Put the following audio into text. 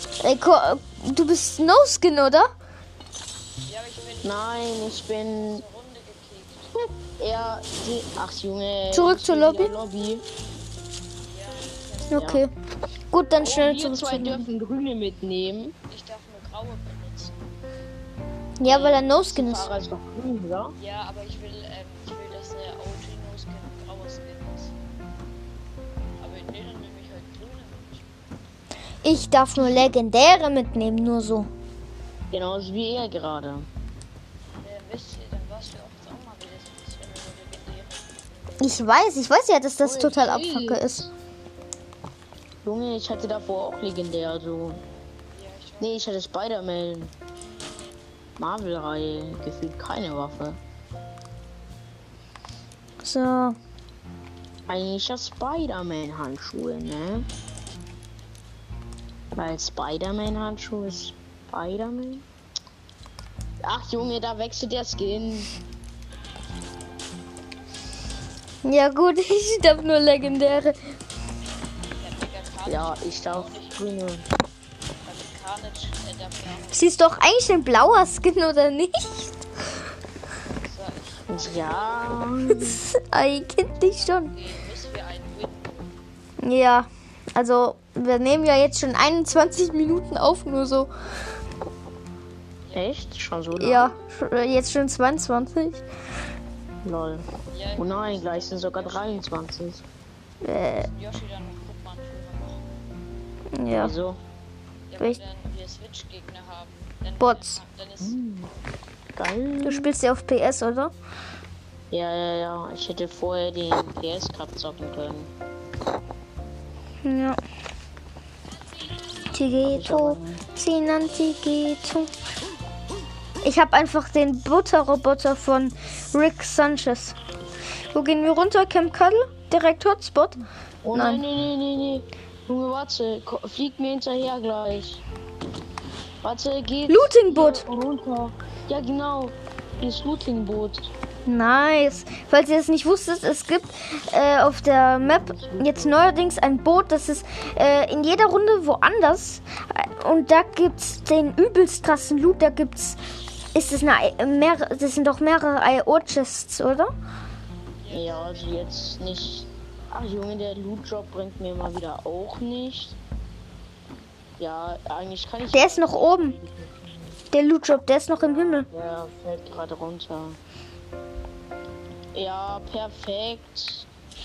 Ey, Ko- du bist No-Skin, oder? Nein, ich bin. Ja, die- ach Junge. Zurück ich zur bin wieder Lobby? Lobby. Okay. Gut, dann Schnell schnell oh, wir zurück zwei zu dürfen grüne mitnehmen. Ich darf nur graue benutzen. Ja, weil er No-Skin ist. Fahrer ist doch grün, oder? Ja, aber ich will, ähm, ich will, dass der OG No Skin und grauer Skin ist. Aber nee, dann nehme ich halt grüne mit. Ich darf nur Legendäre mitnehmen, nur so. Genauso wie er gerade. Äh, wisst ihr, dann warst du auch jetzt auch mal wieder so ein bisschen nur legendär. Ich weiß, ich weiß ja, dass das Ui, total ui. Abfacke ist. Junge, ich hatte davor auch legendär so. Ja, ich Nee, ich hatte Spider-Man. Marvel-Reihe. Gefühlt keine Waffe. So. Eigentlich ja Spider-Man-Handschuhe, ne? Weil Spider-Man-Handschuhe ist Spider-Man. Ach Junge, da wechselt der Skin. Ja, gut, ich darf nur Legendäre. hab mega Carnage. Ja, ich darf grüne. Also Carnage, äh, darf ja auch nicht Sie ist doch eigentlich ein blauer Skin, oder nicht? sein. Ja. Eigentlich schon. Okay, müssen wir einen Win. Ja, also wir nehmen ja jetzt schon 21 Minuten auf, nur so. Echt? Schon so lang? Ja, sch- äh, jetzt schon 22. Lol. Ja, Oh nein, gleich sind sogar 23. Äh, Yoshi dann noch Pokémon Führer machen. ja. Wieso? Ja, weil Echt? dann wir Switch-Gegner haben. Dann, Bots. Dann ist Geil. Du spielst ja auf PS, oder? Ja, ja, ja. Ich hätte vorher den PS-Cup zocken können. Ja. Tigeto, Sinan Tigeto. Ich habe einfach den Butterroboter von Rick Sanchez. Wo gehen wir runter? Camp Cuddle? Direkt Hotspot? Oh nein, nein, nein, nein, nein. Junge, warte. Ko- Flieg mir hinterher gleich. Warte, geht. Lootingboot. hier Runter. Ja, genau. Hier ist Lootingboot. Nice. Falls ihr es nicht wusstet, es gibt äh, auf der Map jetzt neuerdings ein Boot, das ist äh, in jeder Runde woanders. Äh, Und da gibt's den übelst krassen Loot. Da gibt's. Ist es eine. I- Mehr, das sind doch mehrere IO-Chests, oder? Ja, also jetzt nicht. Ach, Junge, der Loot-Drop bringt mir mal wieder auch nicht. Ja, eigentlich kann ich. Der ist noch oben. Der Loot Drop, der ist noch im Himmel. Ja, fällt gerade runter. Ja, perfekt.